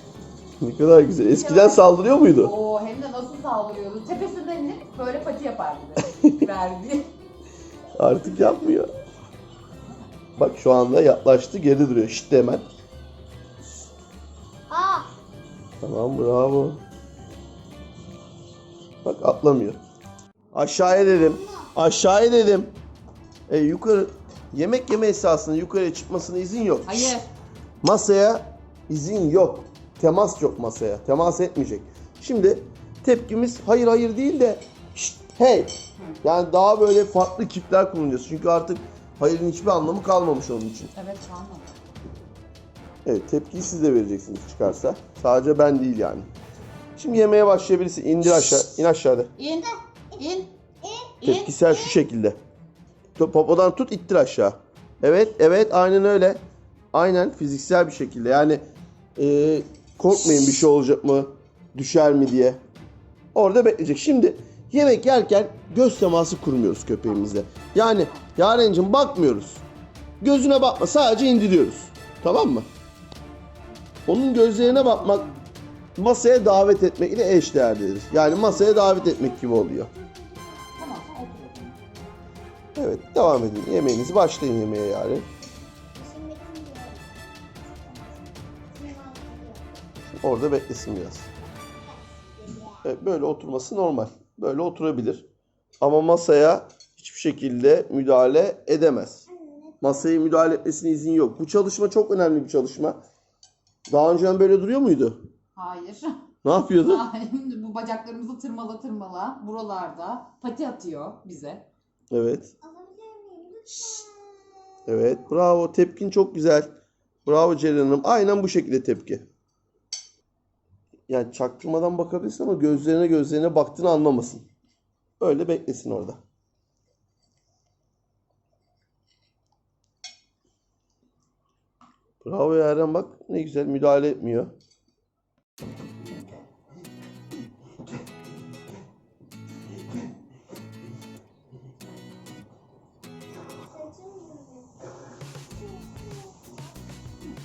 ne kadar güzel. Eskiden saldırıyor muydu? Oo, hem de nasıl saldırıyordu. Tepesinden inip böyle pati yapar bize. Verdi. Artık yapmıyor. Bak şu anda yaklaştı geri duruyor. Şşt hemen. Aa. Tamam bravo. Bak atlamıyor. Aşağıya dedim. Aşağıya dedim. E, yukarı yemek yeme esasında yukarıya çıkmasına izin yok. Hayır. Masaya izin yok. Temas yok masaya. Temas etmeyecek. Şimdi tepkimiz hayır hayır değil de şşt, hey. Yani daha böyle farklı kipler kullanacağız. Çünkü artık hayırın hiçbir anlamı kalmamış onun için. Evet tamam. Evet tepkiyi siz de vereceksiniz çıkarsa. Sadece ben değil yani. Şimdi yemeye başlayabilirsin. İndir aşağı. in aşağıda. İn. İn. İn. Tepkisel şu şekilde. Popodan tut ittir aşağı. Evet evet aynen öyle. Aynen fiziksel bir şekilde. Yani e, korkmayın bir şey olacak mı? Düşer mi diye. Orada bekleyecek. Şimdi yemek yerken göz teması kurmuyoruz köpeğimizle. Yani Yaren'cim bakmıyoruz. Gözüne bakma sadece indiriyoruz. Tamam mı? Onun gözlerine bakmak masaya davet etmek ile eşdeğerlidir. Yani masaya davet etmek gibi oluyor. Evet devam edin. Yemeğinizi başlayın yemeğe yani. Orada beklesin biraz. Evet, böyle oturması normal. Böyle oturabilir. Ama masaya hiçbir şekilde müdahale edemez. Masaya müdahale etmesine izin yok. Bu çalışma çok önemli bir çalışma. Daha önceden böyle duruyor muydu? Hayır. Ne yapıyordu? Hayır. Bu bacaklarımızı tırmala tırmala buralarda pati atıyor bize. Evet. Alabilir miyim lütfen? Evet. Bravo. Tepkin çok güzel. Bravo Ceren Hanım. Aynen bu şekilde tepki. Yani çaktırmadan bakabilirsin ama gözlerine gözlerine baktığını anlamasın. Öyle beklesin orada. Bravo Yaren bak ne güzel müdahale etmiyor.